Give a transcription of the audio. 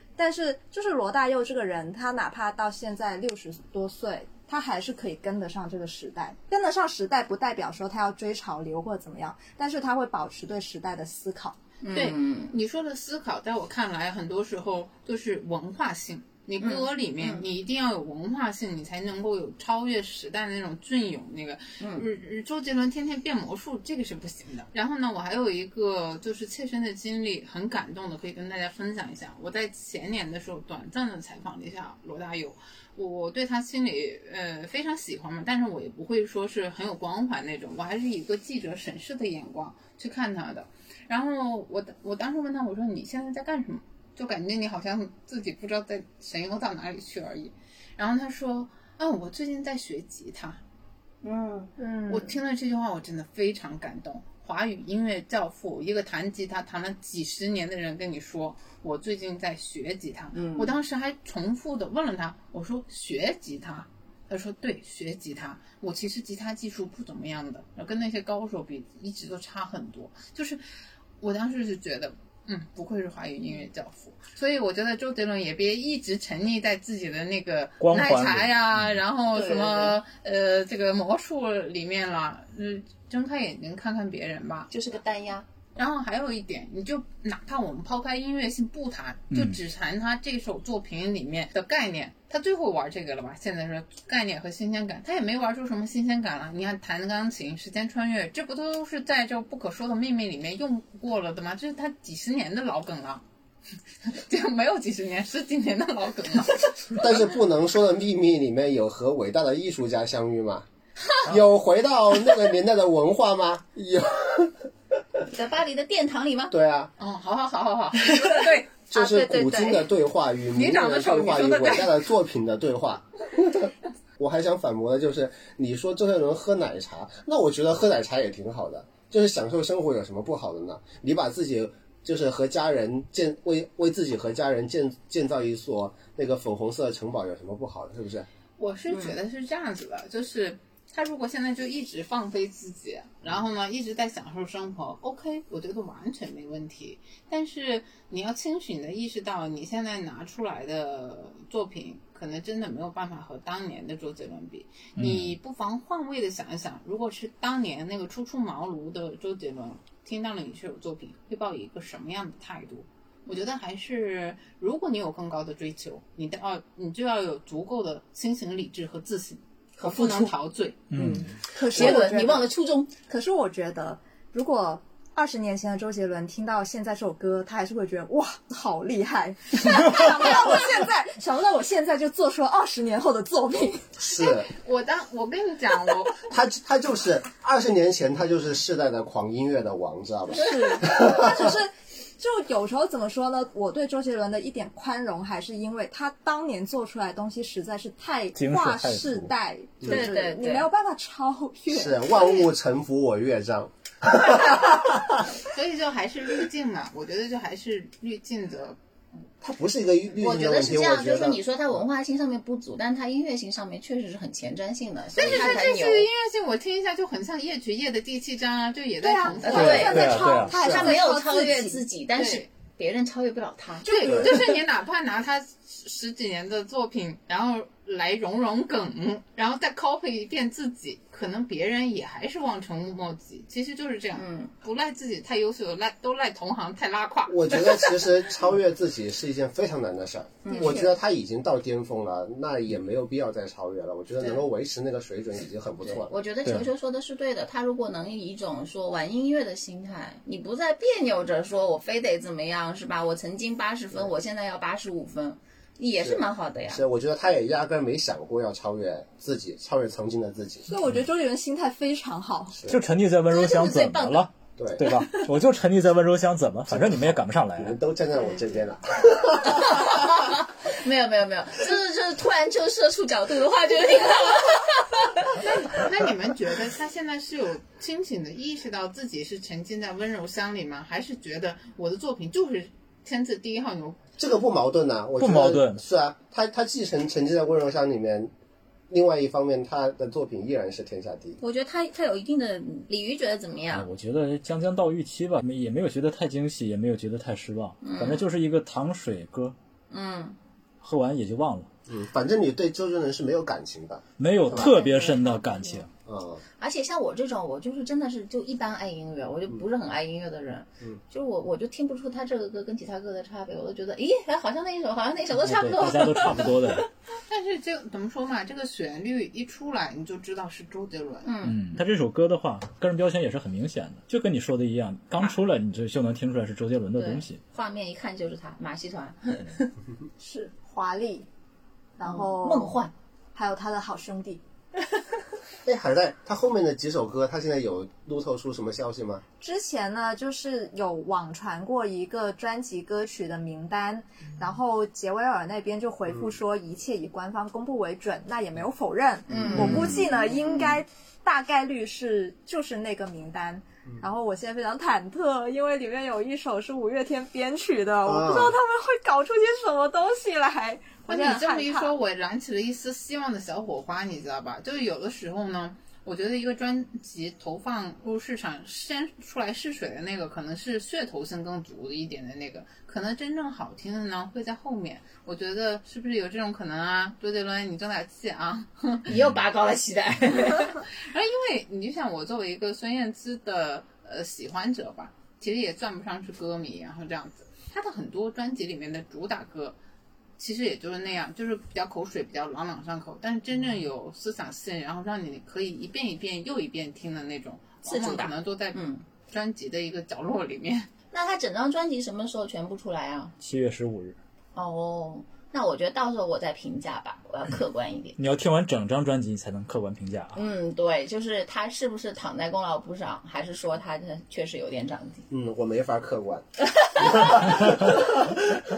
但是就是罗大佑这个人，他哪怕到现在六十多岁，他还是可以跟得上这个时代，跟得上时代不代表说他要追潮流或者怎么样，但是他会保持对时代的思考。对嗯你说的思考，在我看来，很多时候就是文化性。你歌里面，你一定要有文化性，你才能够有超越时代的那种隽永。那个，嗯，周杰伦天天变魔术，这个是不行的。然后呢，我还有一个就是切身的经历，很感动的，可以跟大家分享一下。我在前年的时候短暂的采访了一下罗大佑，我对他心里呃非常喜欢嘛，但是我也不会说是很有光环那种，我还是以一个记者审视的眼光去看他的。然后我当我当时问他，我说你现在在干什么？就感觉你好像自己不知道在神游到哪里去而已。然后他说，啊，我最近在学吉他。嗯，嗯我听了这句话，我真的非常感动。华语音乐教父，一个弹吉他弹了几十年的人跟你说，我最近在学吉他。嗯我当时还重复的问了他，我说学吉他，他说对，学吉他。我其实吉他技术不怎么样的，跟那些高手比，一直都差很多。就是我当时就觉得。嗯，不愧是华语音乐教父，所以我觉得周杰伦也别一直沉溺在自己的那个光环奶里茶呀，然后对什么呃这个魔术里面了，嗯，睁开眼睛看看别人吧。就是个单压。然后还有一点，你就哪怕我们抛开音乐性不谈，就嗯只谈他这首作品里面的概念，他最会玩这个了吧？现在是概念和新鲜感，他也没玩出什么新鲜感了。你看弹钢琴、时间穿越，这不都是在这《不可说的秘密》里面用过了的吗？这是他几十年的老梗了。 就没有几十年，十几年的老梗了。 但是不能说的秘密里面有和伟大的艺术家相遇吗？有回到那个年代的文化吗？有， 在巴黎的殿堂里吗？对啊，哦，好好好好好， 对，就啊是对对古今的对话与名人的对话与伟大的作品的对话。 我还想反驳的就是，你说周杰伦喝奶茶，那我觉得喝奶茶也挺好的，就是享受生活有什么不好的呢？你把自己就是和家人建为为自己和家人建建造一所那个粉红色的城堡有什么不好的？是不是？我是觉得是这样子的，就是他如果现在就一直放飞自己，然后呢一直在享受生活，OK，我觉得完全没问题。但是你要清醒的意识到，你现在拿出来的作品可能真的没有办法和当年的周杰伦比。你不妨换位的想一想，如果是当年那个初出茅庐的周杰伦听到了你这首作品，会抱以一个什么样的态度？我觉得还是，如果你有更高的追求，你的哦，你就要有足够的心情、理智和自信，和不付能出陶醉。 嗯，可是结我果觉得你忘了初衷，可是我觉得，如果二十年前的周杰伦听到现在这首歌，他还是会觉得哇，好厉害！想不到我现在，想不到我现在就做出了二十年后的作品。是。我当我跟你讲，我 他他就是二十年前，他就是世代的狂音乐的王，知道吧？他只是，就有时候怎么说呢？我对周杰伦的一点宽容，还是因为他当年做出来的东西实在是太精跨彩太世足代，就对对是你对没有办法超越。是啊万物臣服我乐章，所以就还是滤镜嘛，我觉得就还是滤镜的。它不是一个滤镜我觉的得问是题。这我样，就觉是说得你说他文化性上面不足，但他音乐性上面确实是很前瞻性的，所以但他是它才这次牛的。音乐性，我听一下就很像夜曲夜的第七章啊，就也对在啊，重复他啊。对还是对在啊超，对啊他还是他在没有超超越自自。己，但是别人超越不了他。对，就是你哪怕拿他十几年的作品，然后来融融梗，然后再 copy 一遍自己，可能别人也还是望尘莫及。其实就是这样，嗯，不赖自己太优秀，赖都赖同行太拉胯。我觉得其实超越自己是一件非常难的事儿。我觉得他已经到巅峰了，那也没有必要再超越了。我觉得能够维持那个水准已经很不对错，了。我觉得球球说的是对的。他如果能以一种说玩音乐的心态，你不再别扭着说我非得怎么样，是吧？我曾经八十分，我现在要八十五分，也是是蛮好的呀。是，我觉得他也压根儿没想过要超越自己，超越曾经的自己。所以我觉得周杰伦心态非常好。就沉溺在温柔乡怎么了？对，对吧？我就沉溺在温柔乡怎么？反正你们也赶不上来啊你。们都站在我这边了。没有没有没 有，就是就是突然就社畜角度的话，就挺好。那你们觉得他现在是有清醒的意识到自己是沉浸在温柔乡里吗？还是觉得我的作品就是天字第一号牛？这个不矛盾呐、我觉不得矛盾是啊，他他继承沉浸在温柔乡里面，另外一方面，他的作品依然是天下第一。 我觉得他他有一定的，鲤鱼觉得怎么样？哎我觉得将将到预期吧，没也没有觉得太惊喜，也没有觉得太失望，反正就是一个糖水歌，嗯，喝完也就忘了，嗯，反正你对周杰伦是没有感情的。没有特别深的感情。嗯，而且像我这种，我就是真的是就一般爱音乐，我就不是很爱音乐的人，嗯就是我我就听不出他这个歌跟其他歌的差别，我都觉得，咦，哎好像那一首，好像那一首都差不对，多大。家都差不多 的。但是这怎么说嘛，这个旋律一出来，你就知道是周杰伦。嗯，嗯，他这首歌的话，个人标签也是很明显的，就跟你说的一样，刚出来你就就能听出来是周杰伦的对东西。，画面一看就是他，马戏团，是华丽，然后哦梦，幻，还有他的好兄弟。哎，海带，他后面的几首歌，他现在有路透出什么消息吗？之前呢，就是有网传过一个专辑歌曲的名单，嗯然后杰威尔那边就回复说一切以官方公布为准，那也没有否认。嗯我估计呢，应该大概率是就是那个名单。嗯然后我现在非常忐忑，因为里面有一首是五月天编曲的，啊我不知道他们会搞出些什么东西来。我那现在你这么很一害怕说，我燃起了一丝希望的小火花，你知道吧？就是有的时候呢，我觉得一个专辑投放入市场，先出来试水的那个，可能是噱头性更足一点的那个，可能真正好听的呢会在后面。我觉得是不是有这种可能啊？周杰伦，你争点气啊！你又拔高了期待。 哎然后因为你就像我作为一个孙燕姿的呃喜欢者吧，其实也算不上是歌迷，然后这样子，他的很多专辑里面的主打歌，其实也就是那样，就是比较口水，比较朗朗上口，但是真正有思想性，然后让你可以一遍一遍又一遍听的那种，是往往主打可能都在嗯，专辑的一个角落里面。那他整张专辑什么时候全部出来啊？七月十五日，哦，那我觉得到时候我再评价吧，我要客 观一点。你要听完整张专辑你才能客观评价啊。嗯，对，就是他是不是躺在功劳簿上，还是说他确实有点长进？嗯，我没法客观。